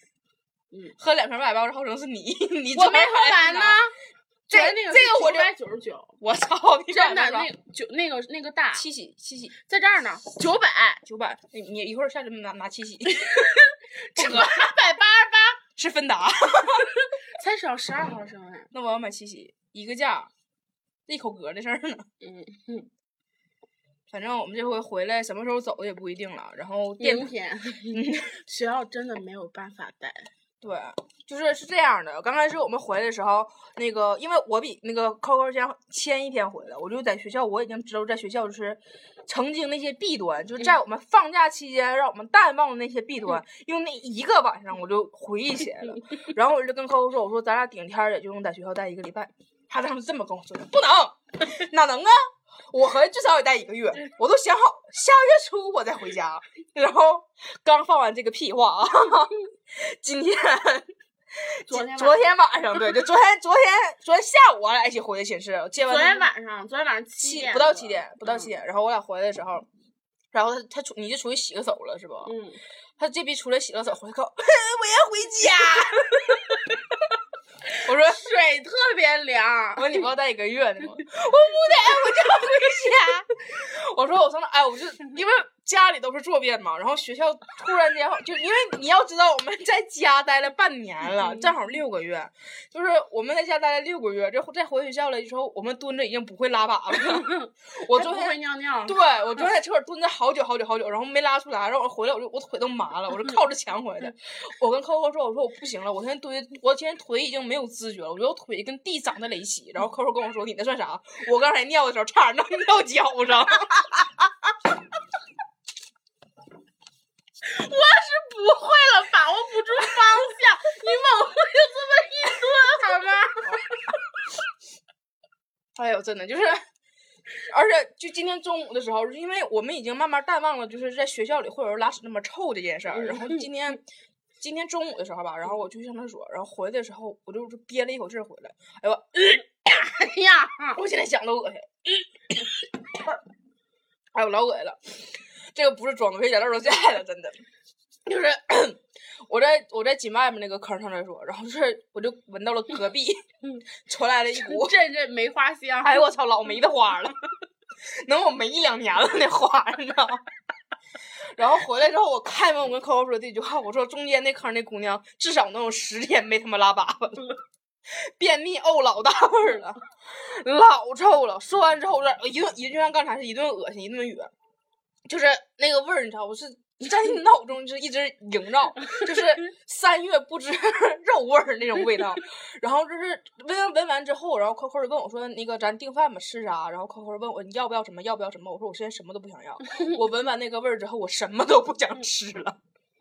嗯喝两瓶八百八十毫升是你，你我昨没儿喝买完的呢。这昨天那这个我九就百九十九，我操，你真的买多那少九那个那个大七喜七喜在这儿呢，九 百九百，你你一会儿下去拿拿 七喜， 九不百八喝十八是芬达，才少十二毫升哎，那我要买七喜一个价，一口嗝的事儿呢，嗯，哼 反正我们这回回来什么时候走也不一定了。然后电明 天学校真的没有办法待，对，就是是这样的。刚开始我们回来的时候，那个因为我比那个扣扣先先一天回来，我就在学校，我已经知道在学校就是曾经那些弊端，就是嗯在我们放假期间让我们淡忘的那些弊端，用那一个晚上我就回忆起 来了。然后我就跟扣扣说：“我说咱俩顶天儿也就能在学校待一个礼拜。”他当时这么跟我说的：“不能， 哪能啊？”我合计至少也待一个月，嗯我都想好下月初我再回家。 然后刚放完这个屁话啊， 今天 昨今天昨天晚上对，就昨 天昨天昨天下午我俩一起回的寝室，接完昨他天晚上，昨天晚上七七点不到多嗯七点不到七，点，然后我俩回来的时候。然后他他出你就出去洗个手了是吧？嗯，嗯他这逼出来洗了手回 来告我 要回家。我说水特别凉我，说你不要待一个月呢 吗？我不待，我就要回家。 我说我从哪？哎，我就因为家里都是坐便嘛，然后学校突然间就因为你要知道我们在家待了半年了，正好六个月，就是我们在家待了六个月，这再回学校了之后，我们蹲着已经不会拉粑粑了。 我还昨不会天。尿尿，对，我昨天在厕所蹲着好久好久好久，然后没拉出来，然后我回来我就我腿都麻了，我是靠着墙回来的。我跟 Coco 说，我说我不行了，我现在腿我现在腿已经没有知觉了，我觉得我腿跟地长在了一起。然后 Coco 跟我说，你那算啥？我刚才尿的时候差点尿尿脚上。不会了，把握不住方 向，你往回就这么一蹲，好吗？哎呦，真的就是，而且就今天中午的时候，因为我们已经慢慢淡忘了，就是在学校里会有人拉屎那么臭这件事儿。然后今天，今天中午的时候吧，然后我就去上厕所，然后回来的时候，我就憋了一口气儿回来，哎呦，哎 呀，我现在想都恶心。 哎呦，老恶心了，这个不是装的，我这眼泪都下来了，真的。就是 我在我在紧外面那个坑上厕所，然后就是我就闻到了隔壁传来了一股，阵阵梅花香，哎呦我操，老梅的花了， 能我没一两年了那花，你知道吗？ 然后回来之后，我开门，我跟 Coco 说这句话，我说中间那坑那姑娘至少能有十天没他妈拉粑粑了，便秘呕老大味儿了，老臭了。说完之后，我这一顿一顿就像刚才是一顿恶心，一顿哕，就是那个味儿，你知道，我是在你脑中就是一直萦绕，就是三月不知 肉味儿那种味道。然后就是闻闻完之后，然后 Coco 就问我说：“那个咱订饭吧，吃啥？”然后 Coco 问我你要不要什么，要不要什么？我说我现在什么都不 想要。我闻完那个味儿之后，我什么都不想吃 了。